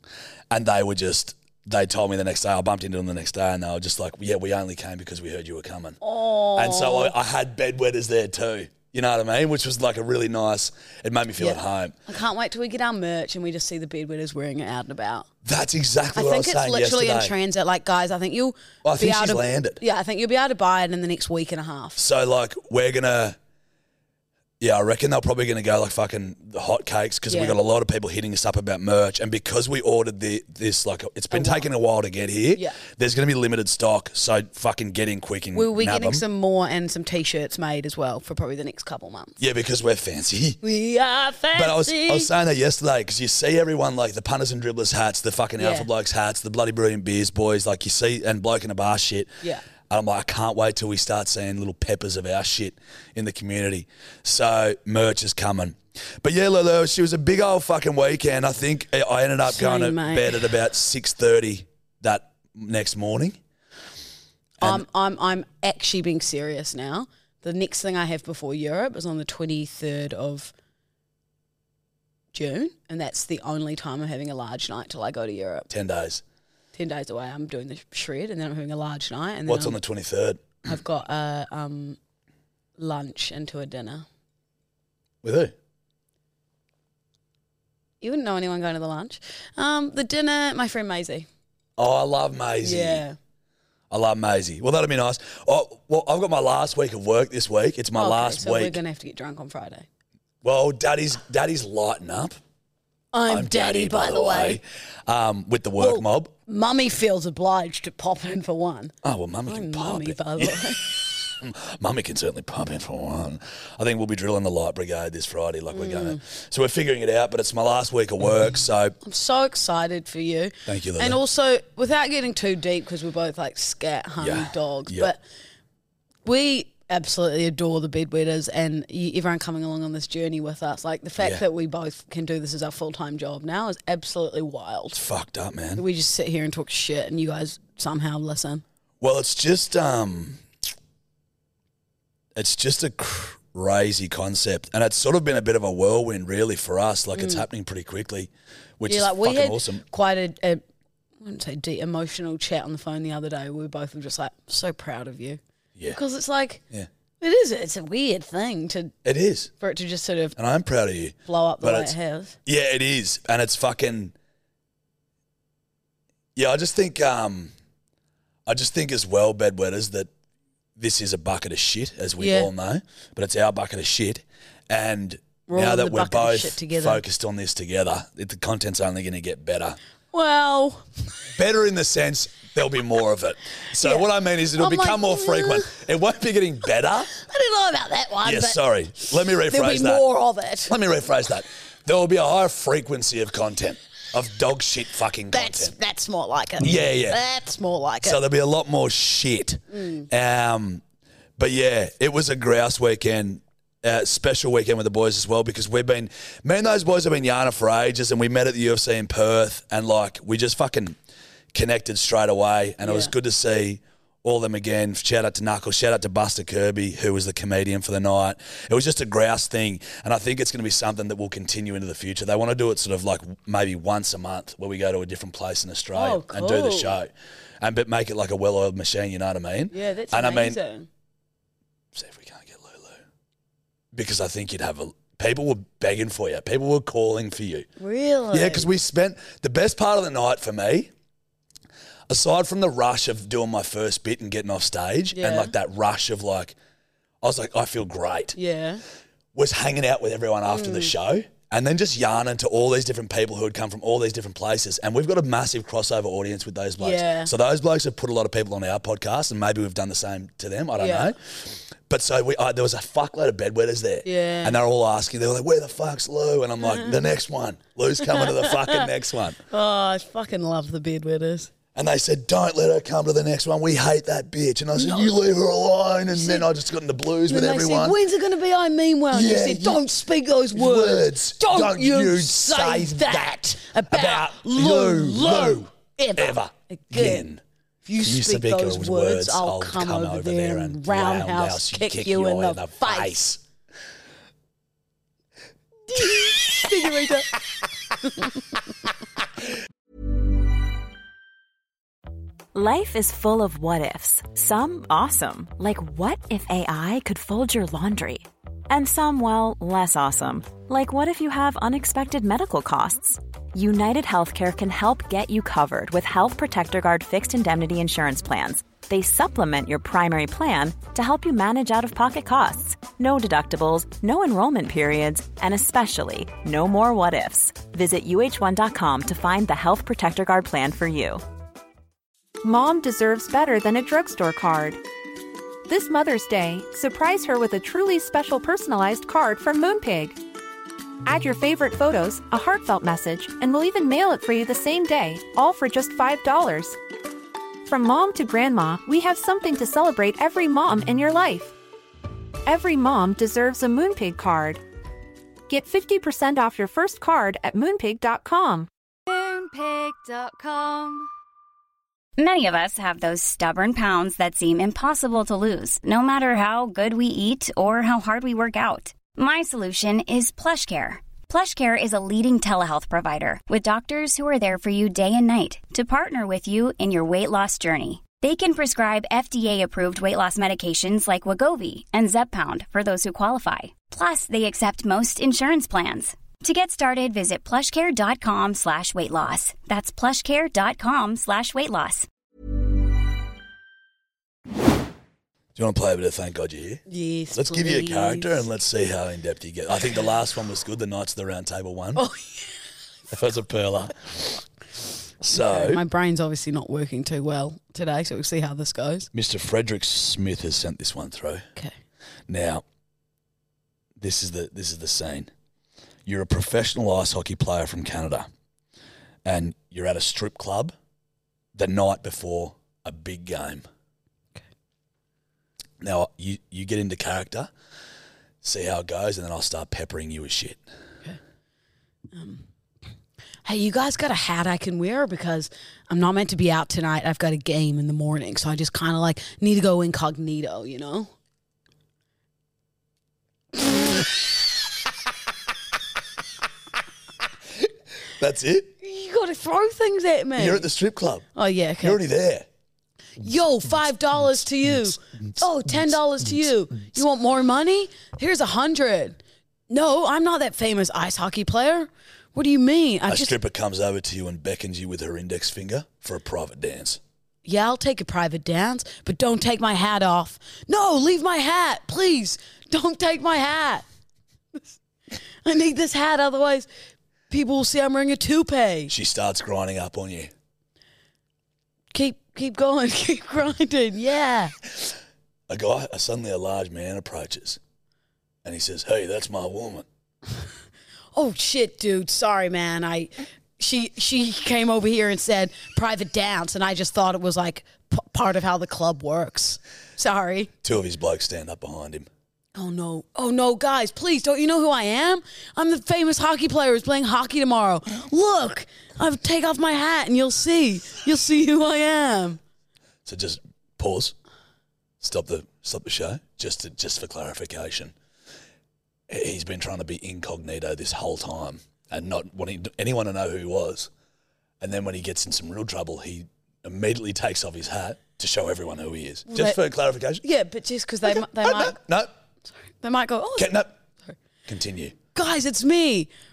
And they were just. They told me the next day. I bumped into them the next day, and they were just like, "Yeah, we only came because we heard you were coming." Oh, And so I, I had bedwetters there too. You know what I mean? Which was like a really nice. It made me feel Yeah. at home. I can't wait till we get our merch and we just see the bedwetters wearing it out and about. That's exactly I what I think was it's saying literally yesterday. in transit. Like, guys, I think you'll Well, I be think able she's to landed. Yeah, I think you'll be able to buy it in the next week and a half. so like we're gonna. Yeah, I reckon they're probably going to go like fucking the hotcakes because we Yeah. got a lot of people hitting us up about merch, and because we ordered the this like it's been taking a while to get here. Yeah. there's going to be limited stock, so fucking get in quick and We'll be nab getting 'em. some more and some t-shirts made as well for probably the next couple months. Yeah, because we're fancy. We are fancy. But I was, I was saying that yesterday because you see everyone like the punters and dribblers hats, the fucking Yeah. alpha blokes hats, the bloody brilliant beers boys, like you see, and bloke in a bar shit. Yeah. And I'm like, I can't wait till we start seeing little peppers of our shit in the community. So merch is coming. But yeah, Lulu, she was a big old fucking weekend. I think I- I ended up Same, going to mate. bed at about six thirty that next morning. I'm, I'm, I'm actually being serious now. The next thing I have before Europe is on the 23rd of June, and that's the only time I'm having a large night till I go to Europe. Ten days. Ten days away, I'm doing the shred, and then I'm having a large night. And then What's I'm- on the twenty third I've got a um, lunch into a dinner. with who? You wouldn't know anyone going to the lunch. Um, the dinner, my friend Maisie. Oh, I love Maisie. Yeah. I love Maisie. Well, that'll be nice. Oh, well, I've got my last week of work this week. It's my Okay, last so week. We're gonna have to get drunk on Friday. Well, daddy's daddy's lighting up. I'm, daddy, by, the way. Um, with the work Well- mob. Mummy feels obliged to pop in for one. Oh well, mummy can I'm pop mummy, it. by the way. Mummy can certainly pop in for one. I think we'll be drilling the light brigade this Friday, like we're going. Mm. to So we're figuring it out. But it's my last week of work, so I'm so excited for you. Thank you, Lily. And also, without getting too deep, because we're both like scat hung Yeah. dogs, Yeah. but we absolutely adore the bedwetters and y- everyone coming along on this journey with us. Like the fact Yeah. that we both can do this as our full time job now is absolutely wild. it's fucked up, man. We just sit here and talk shit, and you guys somehow listen. Well, it's just um, it's just a crazy concept, and it's sort of been a bit of a whirlwind, really, for us. Like it's happening pretty quickly, which yeah, is Mm. like we fucking had awesome. quite a, a I wouldn't say de- emotional chat on the phone the other day. We both were just like so proud of you Yeah, because it's like yeah, it is. It's a weird thing to it is. for it to just sort of and I'm proud of you. blow up the But way it it's- has. Yeah, it is, and it's fucking. Yeah, I just think, um, I just think as well, bedwetters, that this is a bucket of shit, as we Yeah. all know, but it's our bucket of shit, and We're all now in that the we're bucket of both shit together. focused on this together, it, the content's only going to get better. Well, Better in the sense there'll be more of it. So Yeah. what I mean is it'll I'm like, become more frequent. It won't be getting better. I don't know about that one. yeah, but sorry. Let me rephrase there'll be that. more of it. Let me rephrase that. There will be a higher frequency of content. of dog shit fucking That's content. that's more like it. Yeah, yeah. That's more like So it. Mm. there'll be a lot more shit. Um, but yeah, it was a grouse weekend, uh, special weekend with the boys as well because we've been, me and those boys have been yarning for ages, and we met at the UFC in Perth, and like we just fucking connected straight away, and it was Yeah. good to see. All them again. Shout out to Knuckles. Shout out to Buster Kirby, who was the comedian for the night. It was just a grouse thing, and I think it's going to be something that will continue into the future. They want to do it sort of like maybe once a month, where we go to a different place in Australia Oh, and do the cool. show and but make it like a well-oiled machine. You know what I mean? yeah, that's and amazing. I mean, see if we can't get Lulu because I think you'd have a people were begging for you. People were calling for you. really? Yeah, because we spent the best part of the night for me. Aside from the rush of doing my first bit and getting off stage, and Yeah. like that rush of like, I was like, I feel great Yeah. was hanging out with everyone after Mm. the show and then just yarning to all these different people who had come from all these different places. And we've got a massive crossover audience with those blokes. Yeah. So those blokes have put a lot of people on our podcast and maybe we've done the same to them. I don't Yeah. know. But so we, I, there was a fuckload of bedwetters there. Yeah. And they're all asking, they were like, where the fuck's Lou? And I'm like, the next one. Lou's coming to the fucking next one. Oh, I fucking love the bedwetters. And they said, don't let her come to the next one. We hate that bitch. And I said, you leave her alone. And then I just got in the blues with And they everyone. said, "When's it going to be?" I mean, well, and you Yeah, said, you- "Don't speak those words. Words. Don't, Don't you, you say, say that, that about, about Lou, Lou, Lou Lou ever, ever again. If you You speak those words, I'll, come, over, there and roundhouse, kick, you in the, face." Did you read that? Life is full of what ifs. Some awesome, like what if AI could fold your laundry? And some, well, less awesome, like what if you have unexpected medical costs? United Healthcare can help get you covered with Health Protector Guard fixed indemnity insurance plans. They supplement your primary plan to help you manage out of pocket costs. No deductibles, no enrollment periods, and especially no more what ifs. Visit uh1.com to find the Health Protector Guard plan for you. Mom deserves better than a drugstore card. This Mother's Day, surprise her with a truly special personalized card from Moonpig. Add your favorite photos, a heartfelt message, and we'll even mail it for you the same day, all for just $5. From mom to grandma, we have something to celebrate every mom in your life. Every mom deserves a Moonpig card. Get 50% off your first card at moonpig.com. Moonpig.com. Many of us have those stubborn pounds that seem impossible to lose, no matter how good we eat or how hard we work out. My solution is PlushCare. PlushCare is a leading telehealth provider with doctors who are there for you day and night to partner with you in your weight loss journey. They can prescribe FDA-approved weight loss medications like Wagovi and Zepbound for those who qualify. Plus, they accept most insurance plans. To get started, visit plushcare.com slash weight loss. That's plushcare.com slash weight loss. Do you want to play a bit of Thank God You're Here? Yes. Let's give you a character please. and let's see how in depth you get. I think the last one was good, the Knights of the Round Table one. Oh, That was a perler. So, My brain's obviously not working too well today, so we'll see how this goes. Mr. Frederick Smith has sent this one through. Okay. Now, this is the this is the scene. You're a professional ice hockey player from Canada, and you're at a strip club the night before a big game. Now you you get into character, see how it goes, and then I'll start peppering you with shit. Hey, you guys got a hat I can wear because I'm not meant to be out tonight. I've got a game in the morning, so I just kind of like need to go incognito, you know? That's it. You got to throw things at me. You're at the strip club. oh, yeah. Okay. You're already there. Yo, $5 to you. Oh, $10 to you. You want more money? Here's a 100 No, I'm not that famous ice hockey player. What do you mean? I A just, stripper comes over to you and beckons you with her index finger for a private dance. yeah, I'll take a private dance, but don't take my hat off. No, leave my hat, please. Don't take my hat. I need this hat, otherwise, people will see I'm wearing a toupee. She starts grinding up on you. Keep, keep going, keep grinding. Yeah. a guy, a suddenly a large man approaches, and he says, "Hey, that's my woman." Oh shit, dude. Sorry, man. I she she came over here and said private dance, and I just thought it was like p- part of how the club works. Sorry. Two of his blokes stand up behind him. Oh no! Oh no, guys! Please don't you know who I am? I'm the famous hockey player who's playing hockey tomorrow. Look, I'll take off my hat and you'll see. You'll see who I am. So just pause, stop the stop the show, just to, just for clarification. He- He's been trying to be incognito this whole time and not wanting anyone to know who he was. And then when he gets in some real trouble, he immediately takes off his hat to show everyone who he is. Just that- for clarification. Oh, Yeah, but just because they mi- they might No, they might go, oh can, no. Continue. guys, it's me,